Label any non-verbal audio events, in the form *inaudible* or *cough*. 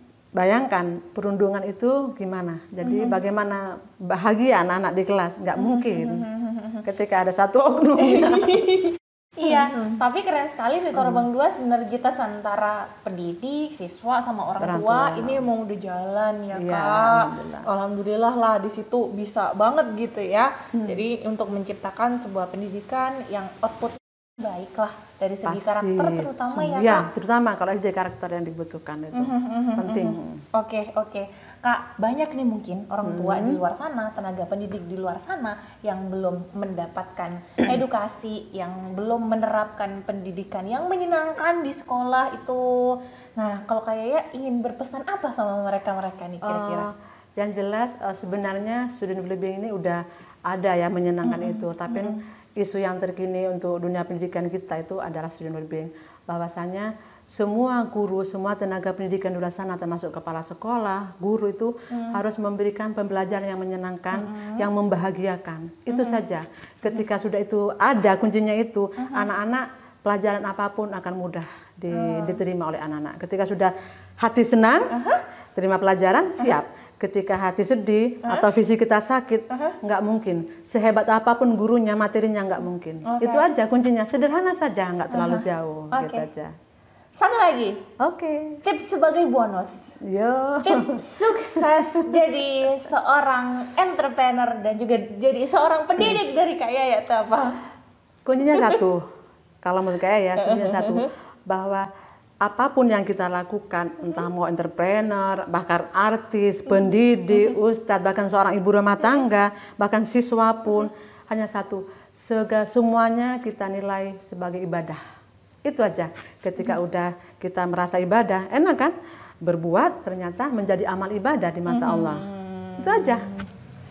bayangkan perundungan itu gimana? Jadi bagaimana bahagia anak-anak di kelas? Nggak mungkin. Ketika ada satu oknum. *laughs* Iya, tapi keren sekali di Torbang 2 sinergitas antara pendidik, siswa sama orang, Orang tua, tua. ini emang udah jalan ya, Iya, Kak. alhamdulillah. Alhamdulillah lah di situ bisa banget gitu ya. Jadi untuk menciptakan sebuah pendidikan yang output baik lah dari segi Pasti. karakter terutama ya, ya Kak. terutama kalau SD karakter yang dibutuhkan itu penting Oke, oke. Kak, banyak nih mungkin orang tua Hmm. di luar sana, tenaga pendidik di luar sana yang belum mendapatkan edukasi, yang belum menerapkan pendidikan yang menyenangkan di sekolah itu. Nah, kalau kayak ya ingin berpesan apa sama mereka-mereka nih kira-kira? Eh, yang jelas eh, sebenarnya student well-being ini udah ada ya menyenangkan itu tapi isu yang terkini untuk dunia pendidikan kita itu adalah student well-being bahwasanya semua guru, semua tenaga pendidikan di luar sana termasuk kepala sekolah, guru itu harus memberikan pembelajaran yang menyenangkan, yang membahagiakan. Itu saja. Ketika sudah itu ada kuncinya itu, anak-anak pelajaran apa pun akan mudah di- diterima oleh anak-anak. Ketika sudah hati senang, terima pelajaran, siap. Ketika hati sedih atau visi kita sakit, nggak mungkin. Sehebat apa pun gurunya, materinya nggak mungkin. Oke. Itu aja kuncinya. Sederhana saja, nggak terlalu jauh. Oke. Gitu aja. Satu lagi, Oke. tips sebagai bonus. Yo. Tips *laughs* sukses jadi seorang entrepreneur dan juga jadi seorang pendidik dari Kak Yaya itu apa? Kuncinya satu. *laughs* Kalau menurut saya ya, kuncinya satu bahwa apa pun yang kita lakukan, entah mau entrepreneur, bahkan artis, pendidik, ustadz, bahkan seorang ibu rumah tangga, bahkan siswa pun hanya satu, sega semuanya kita nilai sebagai ibadah. Itu aja. Ketika udah kita merasa ibadah, enak kan? Berbuat ternyata menjadi amal ibadah di mata Allah. Itu aja.